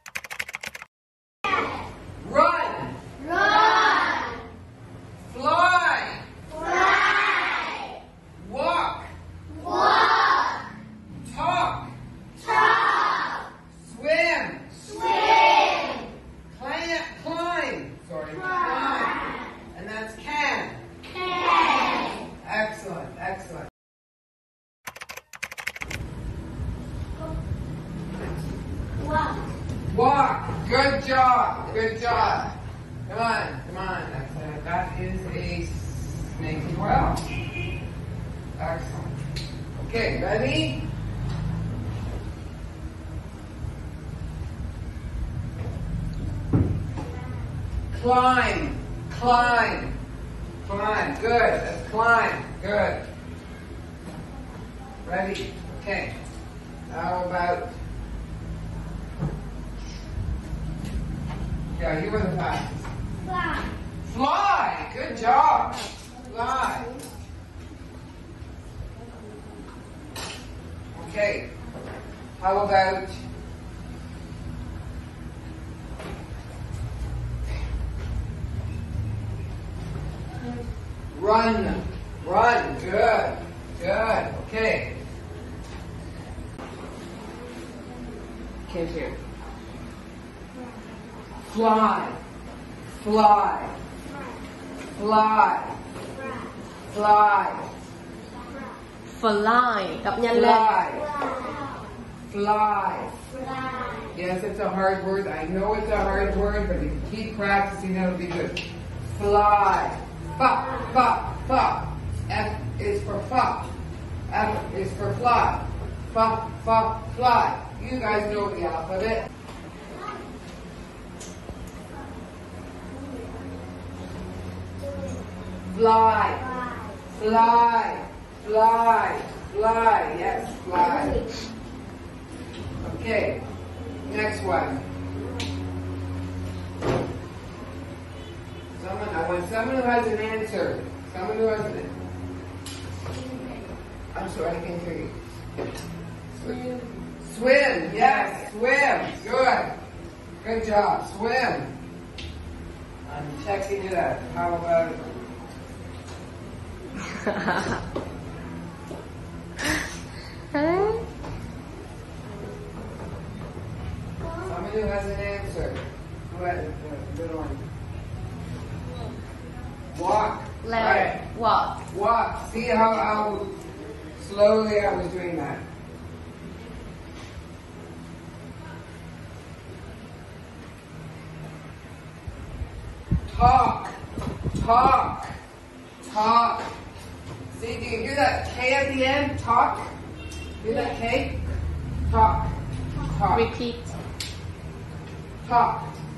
Run. Run! Fly. Fly! Walk. Walk! Talk. Talk! Swim. Swim! Climb. Climb. Sorry. Climb. And that's can. Can! Excellent. Excellent. Walk! Walk. Good job. Good job. Come on. Come on. That is a snake well. Excellent. Okay. Ready? Climb. Climb. Climb. Good. Let's climb. Good. Ready? Okay. How about Yeah, you were the fastest. Fly! Fly! Good job. Fly. Okay. How about run? Run. Good. Good. Okay. Can't hear. Fly. Fly. Fly. Fly. Fly đọc nhanh lên Fly. Fly. Fly! Yes, it's a hard word. I know it's a hard word, but if you keep practicing, it'll be good. Fly. Fa, fa, fa. F is for fa. F is for fly. Fa, fa, fly. You guys know the alphabet. Fly. Fly. Fly. Fly. Yes, fly. Okay. Next one. Someone, I want someone who has an answer. Someone who has an. I'm sorry, I can't hear you. Swim. Swim. Yes, swim. Good. Good job. Swim. I'm checking it out. How about huh? Somebody who has an answer. What? Good one. Walk. Let. Walk. Walk. See how I was slowly I was doing that. Talk. Talk. Talk. See, do you hear that K at the end? Talk. Hear that K? Talk. Talk. repeat Talk.